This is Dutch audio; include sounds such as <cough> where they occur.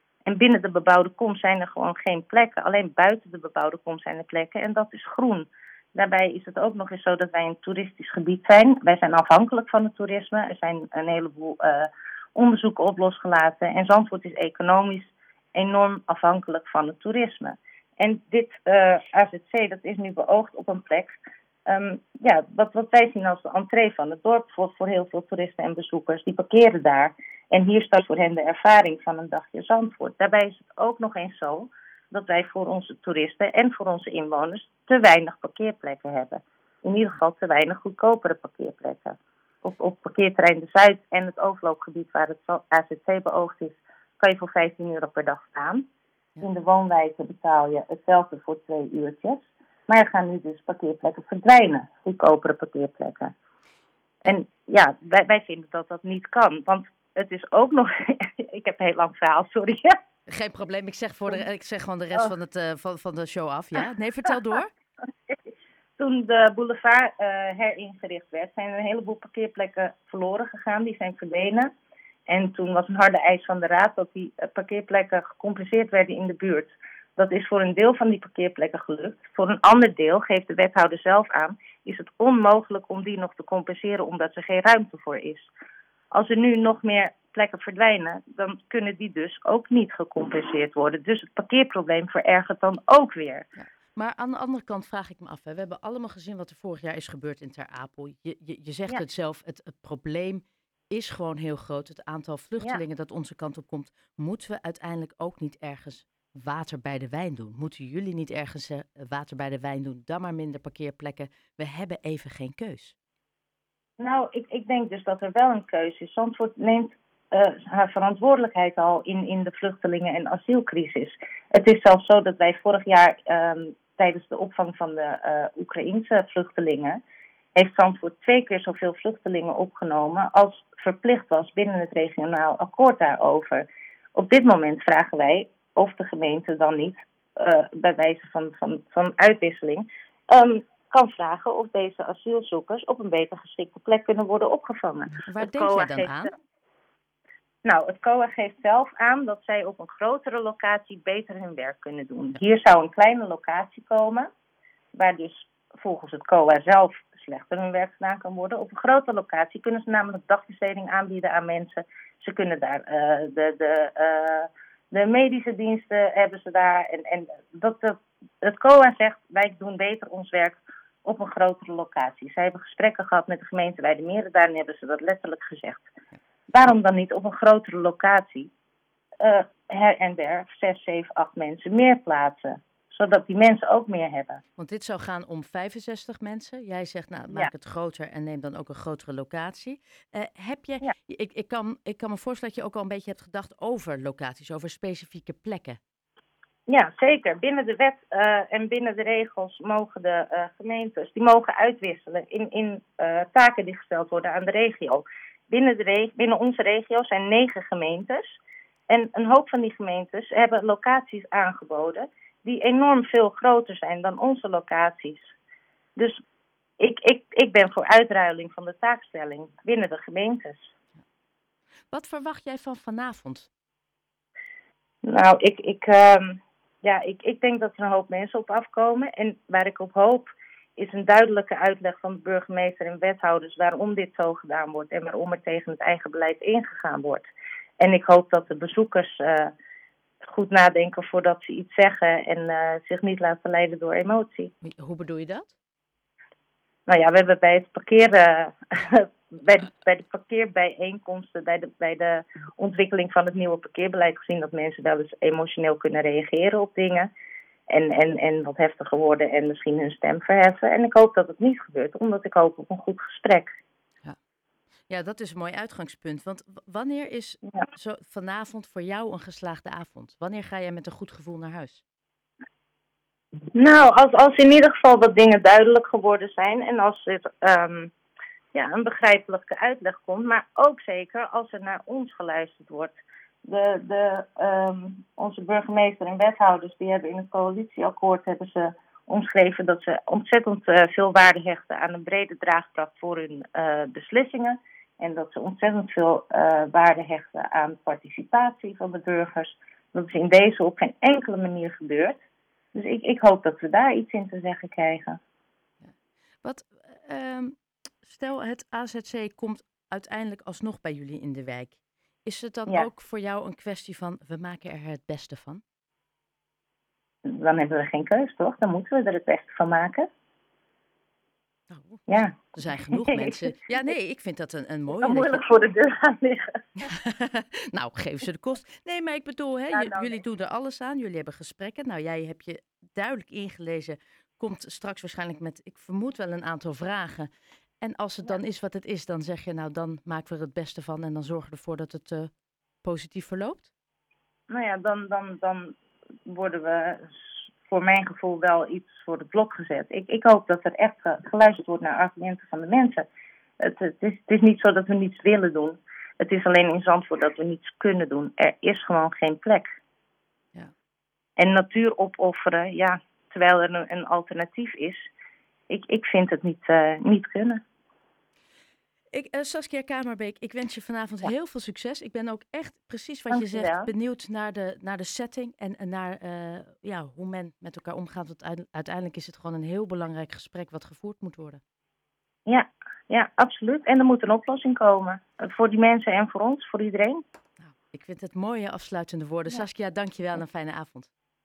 En binnen de bebouwde kom zijn er gewoon geen plekken. Alleen buiten de bebouwde kom zijn er plekken en dat is groen. Daarbij is het ook nog eens zo dat wij een toeristisch gebied zijn. Wij zijn afhankelijk van het toerisme. Er zijn een heleboel uh, onderzoeken op losgelaten. En Zandvoort is economisch enorm afhankelijk van het toerisme. En dit uh, AZC, dat is nu beoogd op een plek, um, ja, wat, wat wij zien als de entree van het dorp voor, voor heel veel toeristen en bezoekers. Die parkeren daar. En hier staat voor hen de ervaring van een dagje Zandvoort. Daarbij is het ook nog eens zo dat wij voor onze toeristen en voor onze inwoners te weinig parkeerplekken hebben. In ieder geval te weinig goedkopere parkeerplekken op, op parkeerterrein de Zuid en het overloopgebied waar het AZC beoogd is, kan je voor 15 euro per dag staan. In de woonwijken betaal je hetzelfde voor twee uurtjes. Maar er gaan nu dus parkeerplekken verdwijnen, goedkopere parkeerplekken. En ja, wij, wij vinden dat dat niet kan. Want het is ook nog. <laughs> ik heb een heel lang verhaal, sorry. Geen probleem, ik zeg, voor de, ik zeg gewoon de rest oh. van, het, uh, van, van de show af. Ja? Nee, vertel door. <laughs> Toen de boulevard uh, heringericht werd, zijn er een heleboel parkeerplekken verloren gegaan. Die zijn verdwenen. En toen was een harde eis van de raad dat die uh, parkeerplekken gecompenseerd werden in de buurt. Dat is voor een deel van die parkeerplekken gelukt. Voor een ander deel, geeft de wethouder zelf aan, is het onmogelijk om die nog te compenseren omdat er geen ruimte voor is. Als er nu nog meer plekken verdwijnen, dan kunnen die dus ook niet gecompenseerd worden. Dus het parkeerprobleem verergert dan ook weer. Maar aan de andere kant vraag ik me af. Hè. We hebben allemaal gezien wat er vorig jaar is gebeurd in Ter Apel. Je, je, je zegt ja. het zelf, het, het, probleem is gewoon heel groot. Het aantal vluchtelingen ja. dat onze kant op komt, moeten we uiteindelijk ook niet ergens water bij de wijn doen? Moeten jullie niet ergens uh, water bij de wijn doen? Dan maar minder parkeerplekken. We hebben even geen keus. Nou, ik, ik denk dus dat er wel een keuze is. Zandvoort neemt haar verantwoordelijkheid al in, in de vluchtelingen- en asielcrisis. Het is zelfs zo dat wij vorig jaar ehm, tijdens de opvang van de uh, Oekraïnse vluchtelingen heeft Zandvoort twee keer zoveel vluchtelingen opgenomen als verplicht was binnen het regionaal akkoord daarover. Op dit moment vragen wij of de gemeente dan niet, uh, bij wijze van, van, van uitwisseling, um, kan vragen of deze asielzoekers op een beter geschikte plek kunnen worden opgevangen. Waar denk je dan aan? Nou, het COA geeft zelf aan dat zij op een grotere locatie beter hun werk kunnen doen. Hier zou een kleine locatie komen, waar dus volgens het COA zelf slechter hun werk gedaan kan worden. Op een grote locatie kunnen ze namelijk dagbesteding aanbieden aan mensen. Ze kunnen daar uh, de, de, uh, de medische diensten hebben ze daar. En, en dat, het COA zegt, wij doen beter ons werk op een grotere locatie. Zij hebben gesprekken gehad met de gemeente Weidemeren, daarin hebben ze dat letterlijk gezegd. Waarom dan niet op een grotere locatie uh, her en der zes, zeven, acht mensen meer plaatsen? Zodat die mensen ook meer hebben. Want dit zou gaan om 65 mensen. Jij zegt, nou, maak het groter en neem dan ook een grotere locatie. Uh, heb je, ja. ik, ik, kan, ik kan me voorstellen dat je ook al een beetje hebt gedacht over locaties, over specifieke plekken. Ja, zeker. Binnen de wet uh, en binnen de regels mogen de uh, gemeentes die mogen uitwisselen in, in uh, taken die gesteld worden aan de regio. Binnen, de reg binnen onze regio zijn negen gemeentes. En een hoop van die gemeentes hebben locaties aangeboden die enorm veel groter zijn dan onze locaties. Dus ik, ik, ik ben voor uitruiling van de taakstelling binnen de gemeentes. Wat verwacht jij van vanavond? Nou, ik, ik, uh, ja, ik, ik denk dat er een hoop mensen op afkomen. En waar ik op hoop is een duidelijke uitleg van de burgemeester en wethouders waarom dit zo gedaan wordt en waarom er tegen het eigen beleid ingegaan wordt. En ik hoop dat de bezoekers uh, goed nadenken voordat ze iets zeggen en uh, zich niet laten leiden door emotie. Hoe bedoel je dat? Nou ja, we hebben bij het parkeren, <laughs> bij, de, bij de parkeerbijeenkomsten, bij de, bij de ontwikkeling van het nieuwe parkeerbeleid gezien dat mensen wel eens emotioneel kunnen reageren op dingen. En, en, en wat heftiger worden en misschien hun stem verheffen. En ik hoop dat het niet gebeurt, omdat ik hoop op een goed gesprek. Ja, ja dat is een mooi uitgangspunt. Want wanneer is ja. zo vanavond voor jou een geslaagde avond? Wanneer ga jij met een goed gevoel naar huis? Nou, als, als in ieder geval wat dingen duidelijk geworden zijn en als er um, ja, een begrijpelijke uitleg komt, maar ook zeker als er naar ons geluisterd wordt. De, de, um, onze burgemeester en wethouders die hebben in het coalitieakkoord hebben ze omschreven dat ze ontzettend uh, veel waarde hechten aan een brede draagkracht voor hun uh, beslissingen. En dat ze ontzettend veel uh, waarde hechten aan participatie van de burgers. Dat is in deze op geen enkele manier gebeurd. Dus ik, ik hoop dat we daar iets in te zeggen krijgen. Wat, um, stel het AZC komt uiteindelijk alsnog bij jullie in de wijk. Is het dan ja. ook voor jou een kwestie van we maken er het beste van? Dan hebben we geen keus, toch? Dan moeten we er het beste van maken. Oh, ja. Er zijn genoeg mensen. Ja, nee, ik vind dat een, een <laughs> mooie. Moeilijk voor de deur gaan liggen. <laughs> nou, geef ze de kost. Nee, maar ik bedoel, hè, nou, jullie doen er alles aan. Jullie hebben gesprekken. Nou, jij hebt je duidelijk ingelezen. Komt straks waarschijnlijk met, ik vermoed wel een aantal vragen. En als het dan is wat het is, dan zeg je, nou, dan maken we er het beste van. En dan zorgen we ervoor dat het uh, positief verloopt. Nou ja, dan, dan, dan worden we voor mijn gevoel wel iets voor het blok gezet. Ik, ik hoop dat er echt geluisterd wordt naar argumenten van de mensen. Het, het, is, het is niet zo dat we niets willen doen. Het is alleen in Zandvoort dat we niets kunnen doen. Er is gewoon geen plek. Ja. En natuur opofferen, ja, terwijl er een, een alternatief is. Ik, ik vind het niet, uh, niet kunnen. Ik, uh, Saskia Kamerbeek, ik wens je vanavond Ja. heel veel succes. Ik ben ook echt precies wat Dank je zegt wel. benieuwd naar de, naar de setting en, en naar eh, ja, hoe men met elkaar omgaat. Want uite- uiteindelijk is het gewoon een heel belangrijk gesprek wat gevoerd moet worden. Ja, ja, absoluut. En er moet een oplossing komen. Uh, Voor die mensen en voor ons, voor iedereen. Nou, ik vind het mooie afsluitende woorden. Ja. Saskia, dank je wel en een fijne avond.